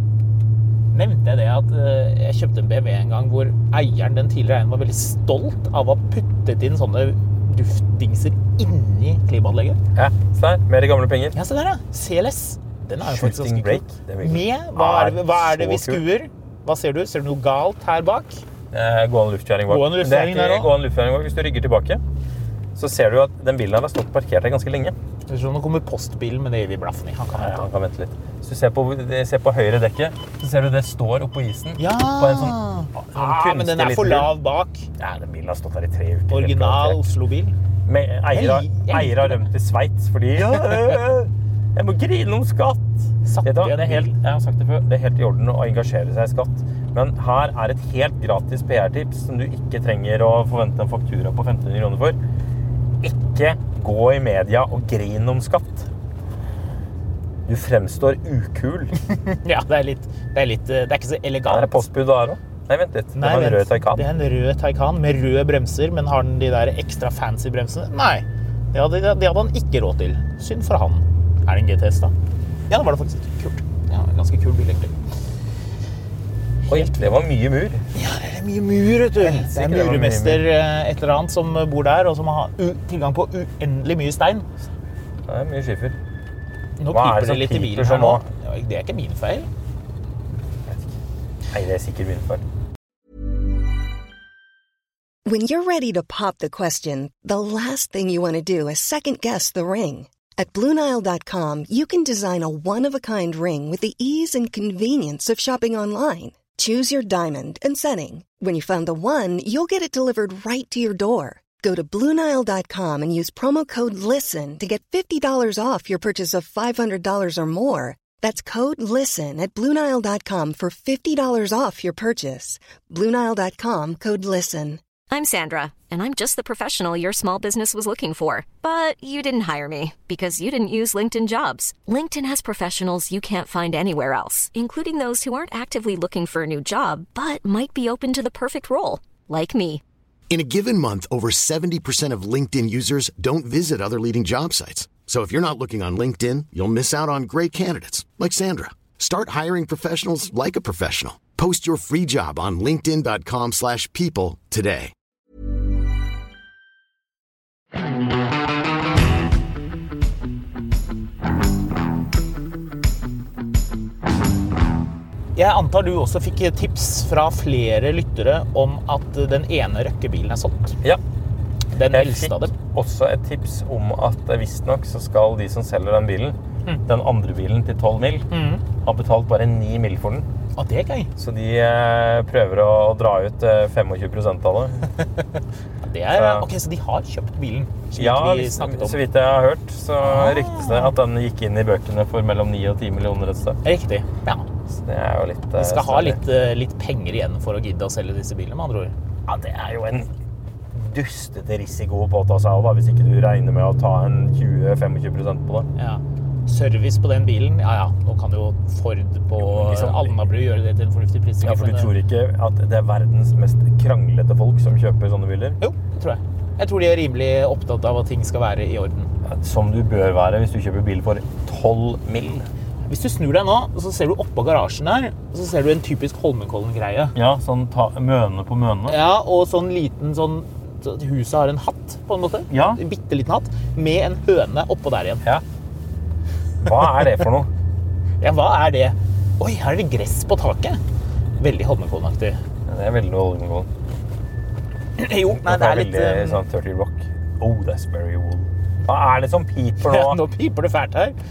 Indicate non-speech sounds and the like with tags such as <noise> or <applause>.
Nevnte jeg det at eh, jeg kjøpte en BMW en gang hvor eieren, den tidligere eieren var veldig stolt av å ha puttet inn sånne luftdingser inni klimaanlegget? Ja, se der. Mer gamle penger. Ja, se der, ja. CLS. Den er jo faktisk ganske kul. Med, hva er, det, hva er det vi skuer? Hva ser du? Ser du noe galt her bak? Eh, Gående luftkjøring bak. Gående luftkjøring det er der ikke også. gående luftkjøring bak. Hvis du rygger tilbake, så ser du at den bilen har stått parkert her ganske lenge. Det er sånn, Nå kommer postbilen, men det vi blaffen. Han kan Ja, vente. han kan vente litt. Hvis du ser på, ser på høyre dekket, så ser du det står oppå isen. Ja! På en sånn, sånn ah, men den er for lav bak. Ja, den bilen har stått her i tre uker. Original Oslo-bil. Med eier, har- eier rømt til Sveits fordi ja, øh, Jeg må grine om skatt! Satt Vet du det er helt, jeg har sagt det før, det er helt i orden å engasjere seg i skatt. Men her er et helt gratis PR-tips som du ikke trenger å forvente en faktura på 1500 kroner for. Ikke gå i media og grin om skatt. Du fremstår ukul. <laughs> Ja, det er litt Det er, litt, det er ikke så Er elegant. det postbud der òg? Nei, vent litt. Det Nei, var en vent. Det er en rød Taycan med røde bremser, men har den de der ekstra fancy bremsene? Nei. Det hadde, det hadde han ikke råd til. Synd for han. Er det en GTS, da? Ja, det var det faktisk. Kult. Ja, ganske kul bil, egentlig. Oi, det var mye mur. Ja, det er mye mur, vet du. Det er murmester eh, et eller annet som bor der, og som har u tilgang på uendelig mye stein. Det er mye skifer. Nå Hva er det piper det som litt i bilen sånn her nå. nå? Det er ikke min feil. Nei, det er sikkert min feil. When you're ready to pop the question, the last thing you want to do is second guess the ring. At Bluenile.com, you can design a one of a kind ring with the ease and convenience of shopping online. Choose your diamond and setting. When you find the one, you'll get it delivered right to your door. Go to Bluenile.com and use promo code LISTEN to get $50 off your purchase of $500 or more. That's code LISTEN at Bluenile.com for $50 off your purchase. Bluenile.com code LISTEN. I'm Sandra, and I'm just the professional your small business was looking for. But you didn't hire me because you didn't use LinkedIn jobs. LinkedIn has professionals you can't find anywhere else, including those who aren't actively looking for a new job but might be open to the perfect role, like me. In a given month, over 70% of LinkedIn users don't visit other leading job sites. So if you're not looking on LinkedIn, you'll miss out on great candidates like Sandra. Start hiring professionals like a professional. Post your free job on linkedin.com/people today. Jeg antar du også fikk tips fra flere lyttere om at den ene røkkebilen er solgt. Ja. Den Jeg eldste av fikk, dem. også et tips om at eh, visstnok så skal de som selger den bilen, den andre bilen til 12 mil, ha betalt bare 9 mil for den. Ah, det er gøy. Så de eh, prøver å dra ut eh, 25 av det. <laughs> Det er, Så- ok, Så de har kjøpt bilen, Ja, vi så vidt jeg har hørt, så ryktes det at den gikk inn i bøkene for mellom 9 og 10 millioner et sted. Riktig. Ja. Så det er jo litt De skal skal ha litt, eh, litt penger igjen for å gidde å selge disse bilene, med andre ord. Ja, det er jo en dustete risiko å påta seg da, hvis ikke du regner med å ta en 20-25% på det. Ja. Service på den bilen, ja ja. Nå kan jo Ford på liksom- Alnabru gjøre det til en fornuftig pris. Ja, for du tror ikke at det er verdens mest kranglete folk som kjøper sånne biler? Jo, det tror jeg. Jeg tror de er rimelig opptatt av at ting skal være i orden. Som du bør være hvis du kjøper bil for 12 mill. Hvis du snur deg nå, så ser du oppå garasjen der, så ser du en typisk Holmenkollen-greie. Ja, sånn ta, møne på møne. Ja, og sånn liten sånn så at Huset har en hatt, på en måte. Ja. En bitte liten hatt. Med en høne oppå der igjen. Ja. Hva er det for noe? <laughs> Ja, hva er det? Oi, her er det gress på taket. Veldig Holmenkollen-aktig. Det er veldig Holmenkollen. Jo, nei, det er litt veldig eh, sånn 30 Rock. Oh, that's very wool. Hva er det som piper <laughs> nå? Ja, nå piper det fælt her.